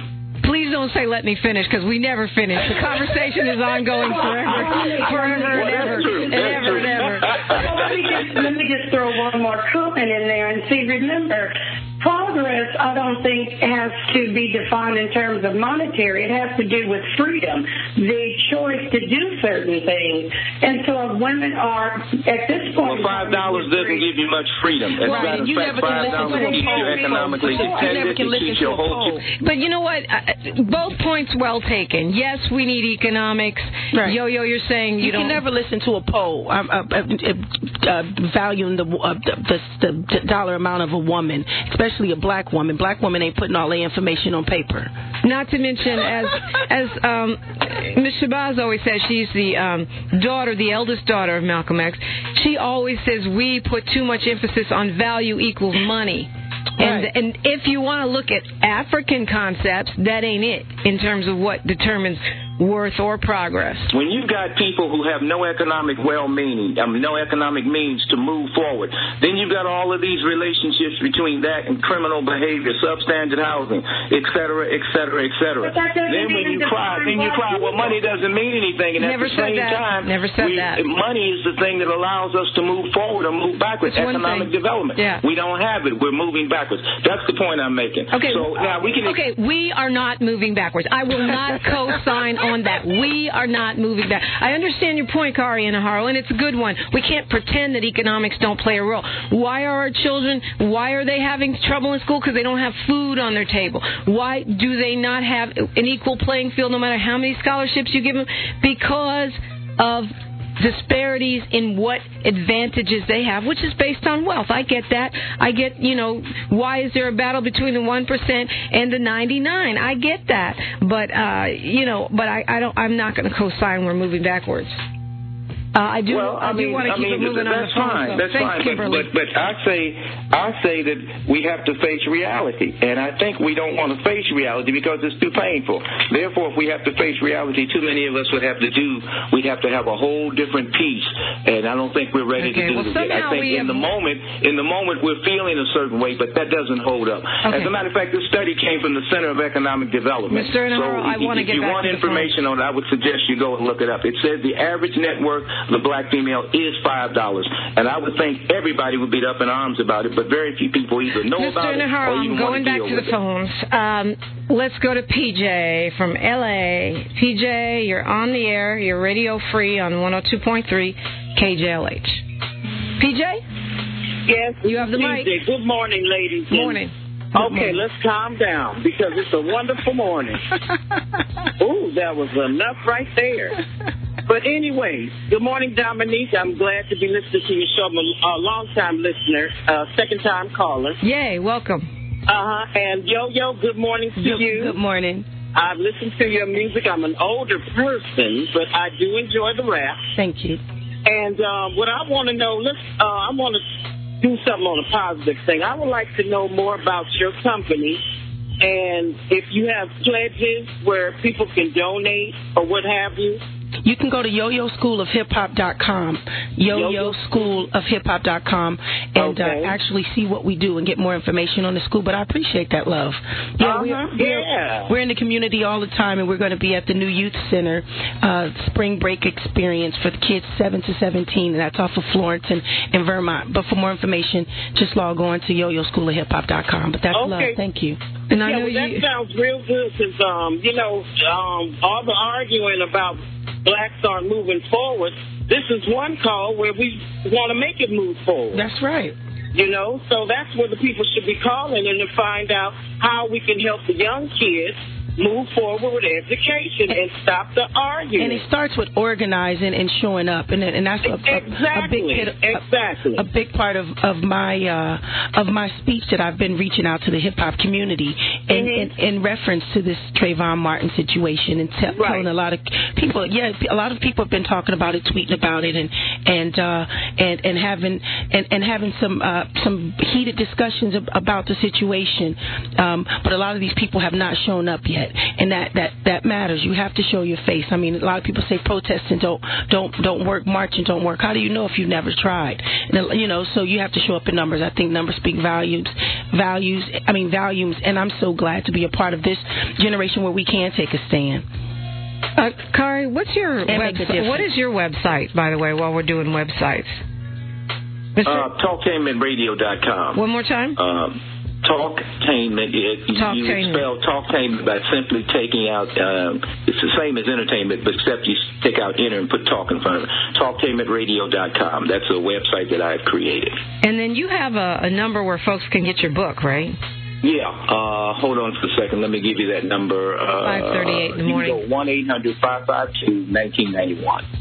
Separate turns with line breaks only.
Please don't say "let me finish" because we never finish. The conversation is ongoing forever, forever and ever, and ever and ever.
Well, let me just let me just throw one more comment in there and see. Remember, progress I don't think has to be defined in terms of monetary. It has to do with freedom, the choice to do certain things. And so, if women are at this
Well,
point,
five dollars doesn't give you much freedom. As a
Right,
matter of
and you
fact,
never can
five
listen
dollars
to a
keeps you
poll.
economically
You never can
It
listen to
your
a
whole.
poll.
But you know what? Uh, Both points well taken. Yes, we need economics.
Right.
Yo, yo, you're saying you,
You,
don't.
can never listen to a poll um, uh, uh, uh, uh, valuing the, uh, the, the the dollar amount of a woman, especially especially a black woman. Black woman ain't putting all the information on paper.
Not to mention, as as um, Ms. Shabazz always says, she's the um, daughter, the eldest daughter of Malcolm X. She always says we put too much emphasis on value equals money. And
Right.
and if you want to look at African concepts, that ain't it in terms of what determines worth or progress.
When you've got people who have no economic well-meaning, um, no economic means to move forward, then you've got all of these relationships between that and criminal behavior, substandard housing, et cetera, et cetera, et cetera.
But that doesn't
Then when you cry, then you cry. Well, money doesn't mean anything, and
Never
at the
said
same
that.
time,
Never said
we,
that.
money is the thing that allows us to move forward or move backwards.
It's
Economic development.
Yeah.
We don't have it. We're moving backwards. That's the point I'm making.
Okay.
So now we can.
Okay, we are not moving backwards. I will not co-sign on that. We are not moving back. I understand your point, Kari and Aharo, and it's a good one. We can't pretend that economics don't play a role. Why are our children? Why are they having trouble in school? Because they don't have food on their table. Why do they not have an equal playing field, no matter how many scholarships you give them? Because of disparities in what advantages they have, which is based on wealth. I get that. I get, you know, why is there a battle between the 1% and the 99? I get that. But, uh, you know, but I, I don't, I'm not going to co-sign we're moving backwards. Uh, I do,
Well,
I,
I
do
mean,
want to
I
keep
mean,
moving on
that's
the phone.
fine.
so
That's
thanks,
fine. But,
Kimberly.
but but I say I say that we have to face reality, and I think we don't want to face reality because it's too painful. Therefore, if we have to face reality, too many of us would have to do. We'd have to have a whole different piece, and I don't think we're ready
Okay,
to do
well,
it. yet. I think in
have-
the moment, in the moment, we're feeling a certain way, but that doesn't hold up.
Okay.
As a matter of fact, this study came from the Center of Economic Development.
Mr.
so
I
if-
wanna
if
get
you
back
want
to
information on it, I would suggest you go and look it up. It says the average net worth the black female is five dollars, and I would think everybody would be up in arms about it, but very few people either know
Mr.
about it
Nahara,
or
I'm
even
going back to the phones. Um, let's go to PJ from LA. PJ, you're on the air. You're radio free on 102.3 KJLH. PJ,
Yes,
You have the mic.
TJ. Good morning, ladies. and-
morning.
Okay, let's calm down because it's a wonderful morning. Ooh, that was enough right there. But anyway, good morning, Dominique. I'm glad to be listening to your show. I'm a, a long-time listener, uh, second-time caller.
Yay, welcome.
Uh-huh. And Yo-Yo, good morning to
Good,
you.
good morning.
I've listened to your music. I'm an older person, but I do enjoy the rap.
Thank you.
And um, what I want to know, let's, uh, I want to do something on a positive thing. I would like to know more about your company and if you have pledges where people can donate or what have you.
You can go to yo-yo-schoolofhiphop.com, yo-yo-schoolofhiphop.com, and
Okay.
uh, actually see what we do and get more information on the school. But I appreciate that love. Yeah, we're,
Uh-huh,
we're,
yeah.
we're in the community all the time, and we're going to be at the new youth center uh, spring break experience for the kids 7 to 17, and that's off of Florence and, and Vermont. But for more information, just log on to yo-yo-schoolofhiphop.com. But that's love. Thank you.
And I
yeah,
know
well, that
you.
sounds real good because, um, you know, um, all the arguing about blacks aren't moving forward. This is one call where we want to make it move forward.
That's right.
You know, so that's where the people should be calling and to find out how we can help the young kids move forward with education and stop the arguing.
And it starts with organizing and showing up, and and that's a, a, a big
Exactly,
a,
exactly.
a big part of of my uh, of my speech that I've been reaching out to the hip hop community in,
Mhm.
in in reference to this Trayvon Martin situation and te-
Right.
telling a lot of people. Yeah, a lot of people have been talking about it, tweeting about it, and and uh, and and having and, and having some uh, some heated discussions about the situation. Um, but a lot of these people have not shown up yet, and that that that matters. You have to show your face. I mean, a lot of people say protesting don't don't don't work, marching don't work. How do you know if you've never tried? And, you know, so you have to show up in numbers. I think numbers speak volumes, values. I mean volumes, and I'm so glad to be a part of this generation where we can take a stand.
Uh, Kari, what's your
And make a
website? What is your website, by the way, while we're doing websites? Mr.
Uh, talktainmentradio.com.
One more time?
Um, Talktainment. It, you
Talktainment.
spell talktainment by simply taking out. Um, it's the same as entertainment, but except you take out enter and put talk in front of it. Talktainmentradio.com. That's a website that I've created.
And then you have a, a number where folks can get your book, right?
Yeah. Uh, hold on for a second. Let me give you that number. Uh,
5:38 in the morning.
You can go one